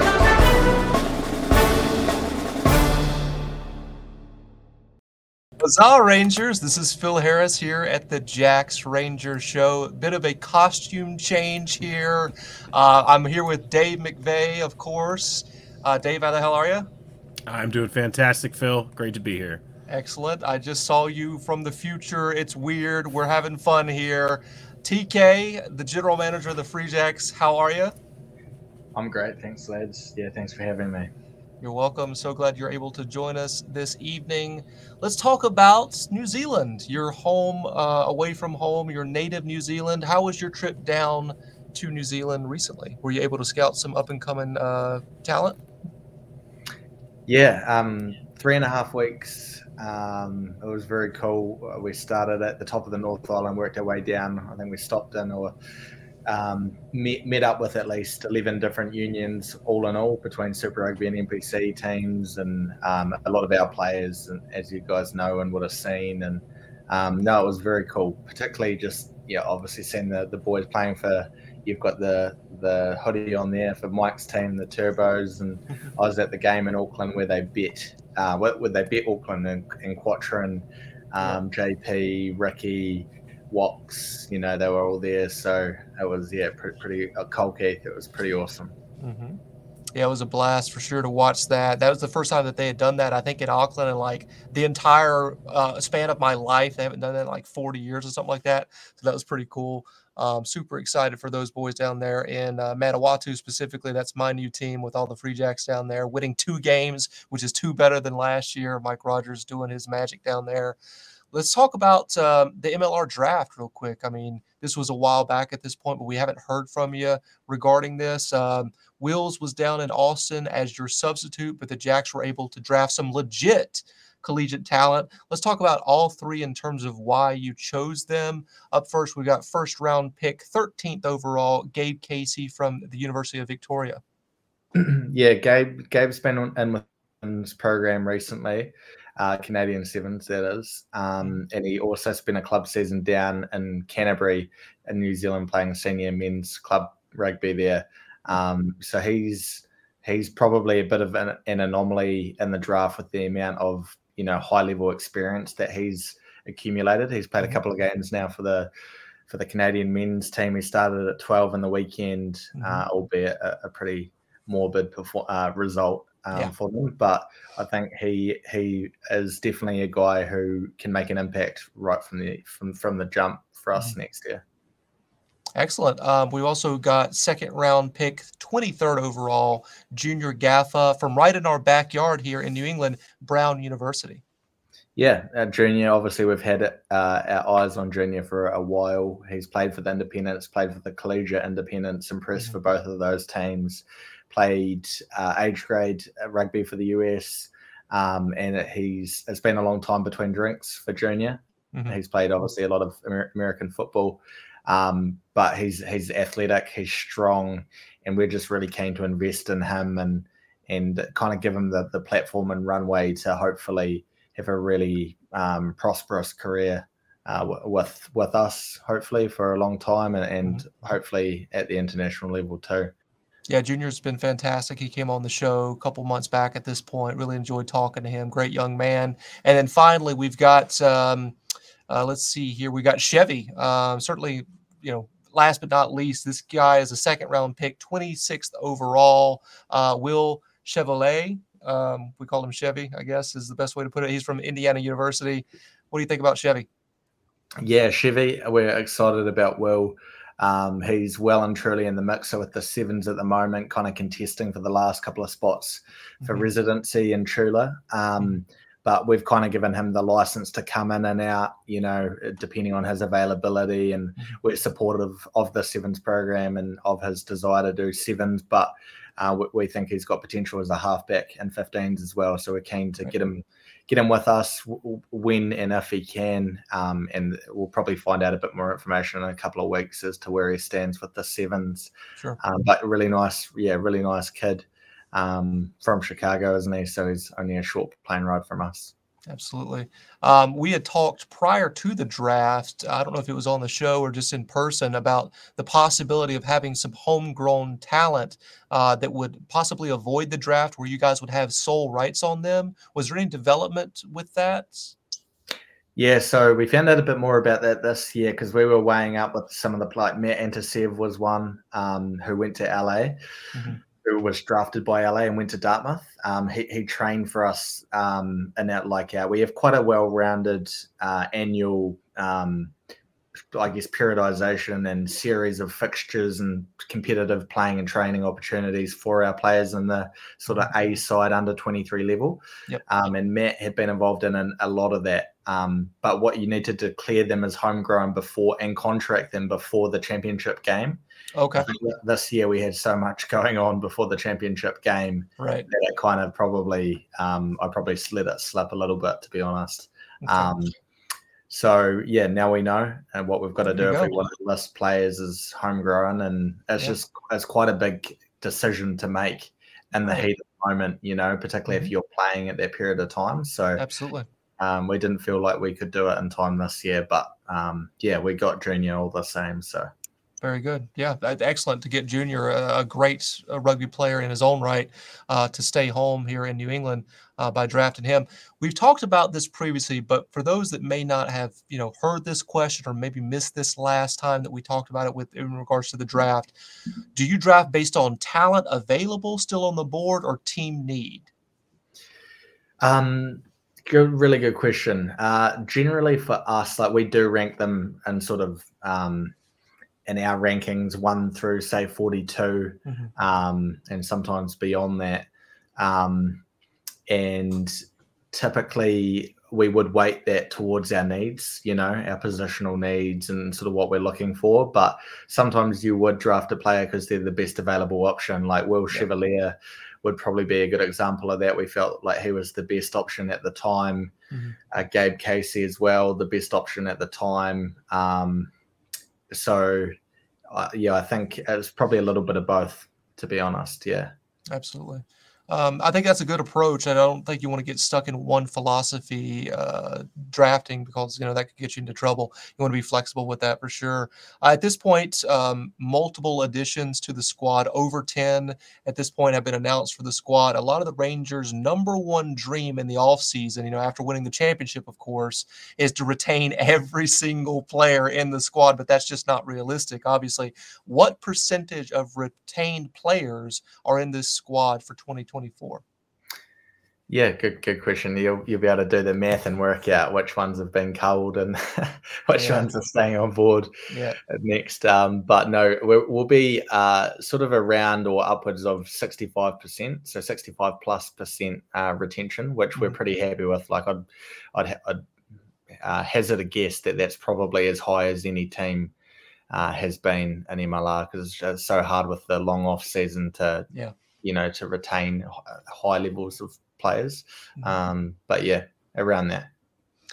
Huzzah, Rangers. This is Phil Harris here at the Jacks Ranger Show. Bit of a costume change here. Uh, I'm here with Dave McVeigh, of course. Uh, Dave, how the hell are you? I'm doing fantastic, Phil. Great to be here. Excellent. I just saw you from the future. It's weird. We're having fun here. TK, the general manager of the Free Jacks, how are you? I'm great. Thanks, lads. Yeah, thanks for having me. You're welcome. So glad you're able to join us this evening. Let's talk about New Zealand, your home, uh, away from home, your native New Zealand. How was your trip down to New Zealand recently? Were you able to scout some up and coming uh, talent? Yeah, um, three and a half weeks. Um, it was very cool. We started at the top of the North Island, worked our way down. I think we stopped in or um, met, met up with at least 11 different unions, all in all, between Super Rugby and NPC teams, and um, a lot of our players, and as you guys know and would have seen. And um, no, it was very cool, particularly just, yeah, obviously seeing the, the boys playing for. You've got the the hoodie on there for Mike's team, the Turbos, and I was at the game in Auckland where they bet, uh, where, where they bet Auckland and, and Quattrin, um, JP, Ricky, Woks, you know, they were all there. So it was, yeah, pretty, pretty uh, Cole Keith. It was pretty awesome. Mm-hmm. Yeah, it was a blast for sure to watch that. That was the first time that they had done that, I think, in Auckland and like the entire uh, span of my life. They haven't done that in like 40 years or something like that. So that was pretty cool. Um, super excited for those boys down there in uh, Manawatu specifically. That's my new team with all the Free Jacks down there, winning two games, which is two better than last year. Mike Rogers doing his magic down there. Let's talk about uh, the MLR draft real quick. I mean, this was a while back at this point, but we haven't heard from you regarding this. Um, Wills was down in Austin as your substitute, but the Jacks were able to draft some legit collegiate talent. Let's talk about all three in terms of why you chose them. Up first, we got first round pick, 13th overall, Gabe Casey from the University of Victoria. yeah, Gabe Gabe's been on in with program recently uh, Canadian Sevens, that is. Um, and he also spent a club season down in Canterbury in New Zealand playing senior men's club rugby there. Um, so he's he's probably a bit of an, an, anomaly in the draft with the amount of you know high level experience that he's accumulated. He's played a mm-hmm. couple of games now for the for the Canadian men's team. He started at 12 in the weekend, mm-hmm. uh, albeit a, a, pretty morbid perform- uh, result um, yeah. for them. But I think he he is definitely a guy who can make an impact right from the from from the jump for us mm-hmm. next year. Excellent. Um, we also got second round pick, 23rd overall, Junior Gaffa from right in our backyard here in New England, Brown University. Yeah, uh, Junior. Obviously, we've had uh, our eyes on Junior for a while. He's played for the Independents, played for the Collegiate Independents, impressed mm-hmm. for both of those teams played uh, age grade rugby for the US, um, and he's it's been a long time between drinks for Junior. Mm-hmm. He's played obviously a lot of Amer- American football, um, but he's he's athletic, he's strong, and we're just really keen to invest in him and and kind of give him the the platform and runway to hopefully have a really um, prosperous career uh, with with us, hopefully for a long time, and, and mm-hmm. hopefully at the international level too. Yeah, Junior's been fantastic. He came on the show a couple months back at this point. Really enjoyed talking to him. Great young man. And then finally, we've got, um, uh, let's see here, we got Chevy. Um, certainly, you know, last but not least, this guy is a second round pick, 26th overall. Uh, Will Chevalier. Um, we call him Chevy, I guess is the best way to put it. He's from Indiana University. What do you think about Chevy? Yeah, Chevy. We're excited about Will. Um, he's well and truly in the mixer with the sevens at the moment, kind of contesting for the last couple of spots for mm-hmm. residency in Chula. Um, but we've kind of given him the license to come in and out, you know, depending on his availability. And mm-hmm. we're supportive of the sevens program and of his desire to do sevens. But uh, we, we, think he's got potential as a halfback in 15s as well. So we're keen to get him get him with us when and if he can. Um, and we'll probably find out a bit more information in a couple of weeks as to where he stands with the sevens. Sure. Um, but really nice, yeah, really nice kid um, from Chicago, isn't he? So he's only a short plane ride from us. Absolutely. Um, we had talked prior to the draft. I don't know if it was on the show or just in person about the possibility of having some homegrown talent uh, that would possibly avoid the draft, where you guys would have sole rights on them. Was there any development with that? Yeah, so we found out a bit more about that this year because we were weighing up with some of the like Matt Antosev was one um, who went to LA, mm-hmm. Who was drafted by LA and went to Dartmouth. Um, he, he trained for us um, in that like our, we have quite a well-rounded uh, annual um, I guess, periodization and series of fixtures and competitive playing and training opportunities for our players in the sort of A side under 23 level. Yep. Um, and Matt had been involved in an, a lot of that. Um, but what you need to declare them as homegrown before and contract them before the championship game. Okay. This year we had so much going on before the championship game right. that it kind of probably, um, I probably slid it slip a little bit, to be honest. Okay. Um, so yeah, now we know and what we've got to do if go. we want to list players as homegrown, and it's yeah. just it's quite a big decision to make in the heat of the moment, you know, particularly mm-hmm. if you're playing at that period of time. So absolutely, um, we didn't feel like we could do it in time this year, but um, yeah, we got junior all the same. So very good. Yeah, excellent to get Junior, a, great rugby player in his own right, uh, to stay home here in New England uh, by drafting him. We've talked about this previously, but for those that may not have, you know, heard this question or maybe missed this last time that we talked about it with in regards to the draft, do you draft based on talent available still on the board or team need? Um, good, really good question. Uh, generally, for us, like we do rank them and sort of. Um, in our rankings, one through say 42, mm-hmm. um, and sometimes beyond that. Um, and typically, we would weight that towards our needs, you know, our positional needs and sort of what we're looking for. But sometimes you would draft a player because they're the best available option, like Will yeah. Chevalier would probably be a good example of that. We felt like he was the best option at the time. Mm-hmm. Uh, Gabe Casey as well, the best option at the time. Um, so uh, yeah, I think it's probably a little bit of both, to be honest. Yeah, absolutely. Um, I think that's a good approach. I don't think you want to get stuck in one philosophy uh, drafting because you know that could get you into trouble. You want to be flexible with that for sure. Uh, at this point, um, multiple additions to the squad, over ten at this point, have been announced for the squad. A lot of the Rangers' number one dream in the offseason, you know, after winning the championship, of course, is to retain every single player in the squad, but that's just not realistic. Obviously, what percentage of retained players are in this squad for 2020? 2024? Yeah, good good question. You'll you'll be able to do the math and work out which ones have been culled and which yeah. ones are staying on board yeah. next. Um, but no, we'll, we'll be uh, sort of around or upwards of sixty five percent, so sixty five plus percent uh, retention, which mm-hmm. we're pretty happy with. Like I'd I'd, I'd uh, hazard a guess that that's probably as high as any team uh, has been in MLR because it's so hard with the long off season to yeah you know, to retain high levels of players. Mm-hmm. Um, but yeah, around that.